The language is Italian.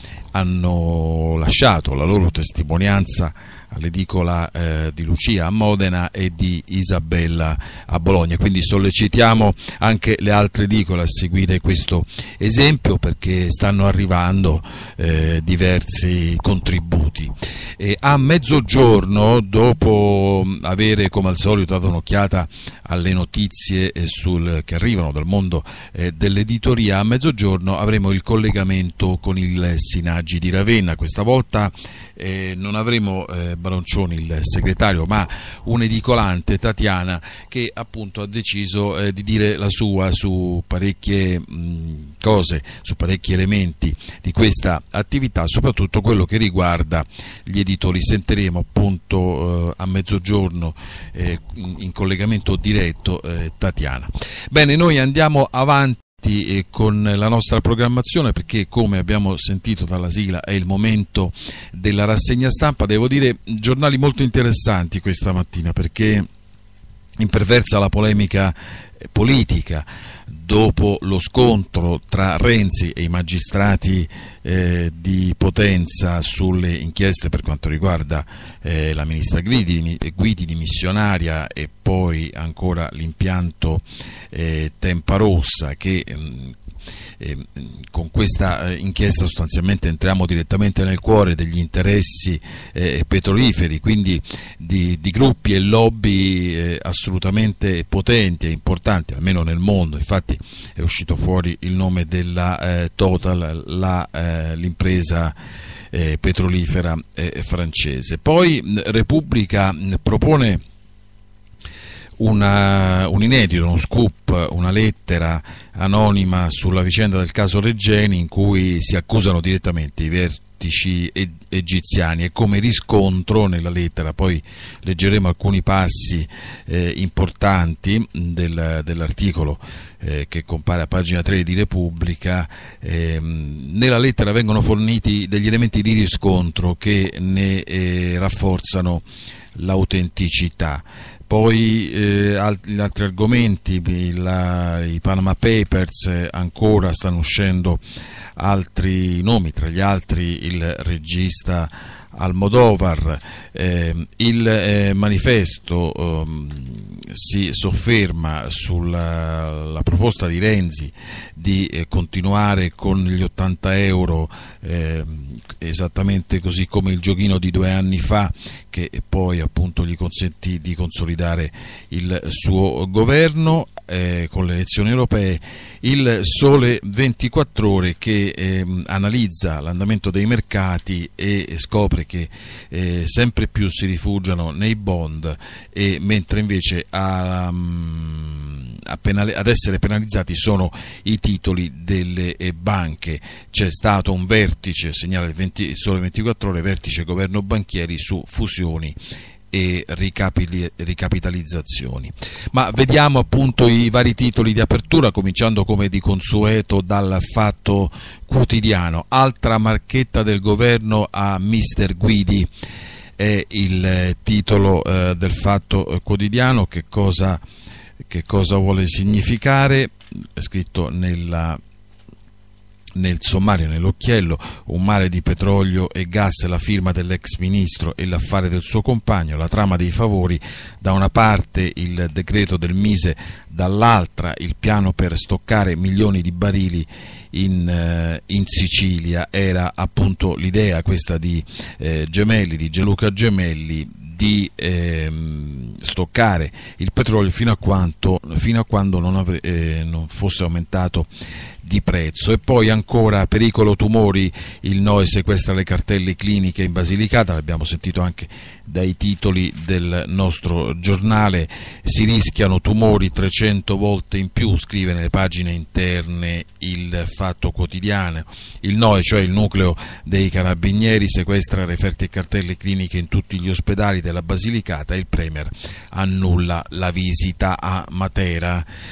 hanno lasciato la loro testimonianza all'edicola eh, di Lucia a Modena e di Isabella a Bologna. Quindi sollecitiamo anche le altre edicole a seguire questo esempio perché stanno arrivando eh, diversi contributi. E a mezzogiorno, dopo avere come al solito dato un'occhiata alle notizie eh, sul, che arrivano dal mondo eh, dell'editoria, a mezzogiorno avremo il collegamento con il Sinaggi di Ravenna. Questa volta eh, non avremo eh, Baroncioni il segretario, ma un edicolante, Tatiana, che appunto ha deciso eh, di dire la sua su parecchie mh, cose, su parecchi elementi di questa attività, soprattutto quello che riguarda gli editori. Sentiremo appunto eh, a mezzogiorno eh, in collegamento diretto eh, Tatiana. Bene, noi andiamo avanti con la nostra programmazione perché come abbiamo sentito dalla sigla è il momento della rassegna stampa. Devo dire giornali molto interessanti questa mattina perché imperversa la polemica politica. Dopo lo scontro tra Renzi e i magistrati eh, di Potenza sulle inchieste per quanto riguarda eh, la ministra Guidi, Guidi dimissionaria e poi ancora l'impianto eh, Tempa Rossa che mh, mm, eh, con questa eh, inchiesta sostanzialmente entriamo direttamente nel cuore degli interessi eh, petroliferi, quindi di, di, gruppi e lobby assolutamente potenti e importanti, almeno nel mondo, infatti è uscito fuori il nome della eh, Total, eh, l'impresa petrolifera francese. Poi Repubblica propone una, un inedito, uno scoop, una lettera anonima sulla vicenda del caso Reggeni in cui si accusano direttamente i vertici egiziani e come riscontro nella lettera, poi leggeremo alcuni passi eh, importanti del, dell'articolo eh, che compare a pagina 3 di Repubblica, eh, nella lettera vengono forniti degli elementi di riscontro che ne eh, rafforzano l'autenticità. Poi eh, altri, altri, argomenti, la, i Panama Papers, eh, ancora stanno uscendo altri nomi, tra gli altri il regista Almodovar, eh, il eh, manifesto ehm, si sofferma sulla proposta di Renzi di eh, continuare con gli 80 euro ehm, esattamente così come il giochino di due anni fa che poi appunto gli consentì di consolidare il suo governo eh, con le elezioni europee, il Sole 24 ore che eh, analizza l'andamento dei mercati e scopre che eh, sempre più si rifugiano nei bond e mentre invece a, um, a penali- ad essere penalizzati sono i titoli delle eh, banche. C'è stato un vertice, segnala il 20, Sole 24 ore, vertice governo banchieri su fusioni e ricapitalizzazioni. Ma vediamo appunto i vari titoli di apertura, cominciando come di consueto dal fatto quotidiano. Altra marchetta del governo a Mister Guidi è il titolo eh, del fatto quotidiano, che cosa, che cosa vuole significare, è scritto nella nel sommario nell'occhiello, un mare di petrolio e gas, la firma dell'ex ministro e l'affare del suo compagno, la trama dei favori, da una parte il decreto del Mise, dall'altra il piano per stoccare milioni di barili in, eh, in, Sicilia. Era appunto l'idea questa di eh, Gemelli, di Geluca Gemelli di ehm, stoccare il petrolio fino a, quanto, fino a quando non, avre, eh, non fosse aumentato di prezzo. E poi ancora pericolo tumori, il NOE sequestra le cartelle cliniche in Basilicata, l'abbiamo sentito anche dai titoli del nostro giornale, si rischiano tumori 300 volte in più, scrive nelle pagine interne il Fatto Quotidiano. Il NOE, cioè il nucleo dei carabinieri, sequestra referti e cartelle cliniche in tutti gli ospedali della Basilicata il Premier annulla la visita a Matera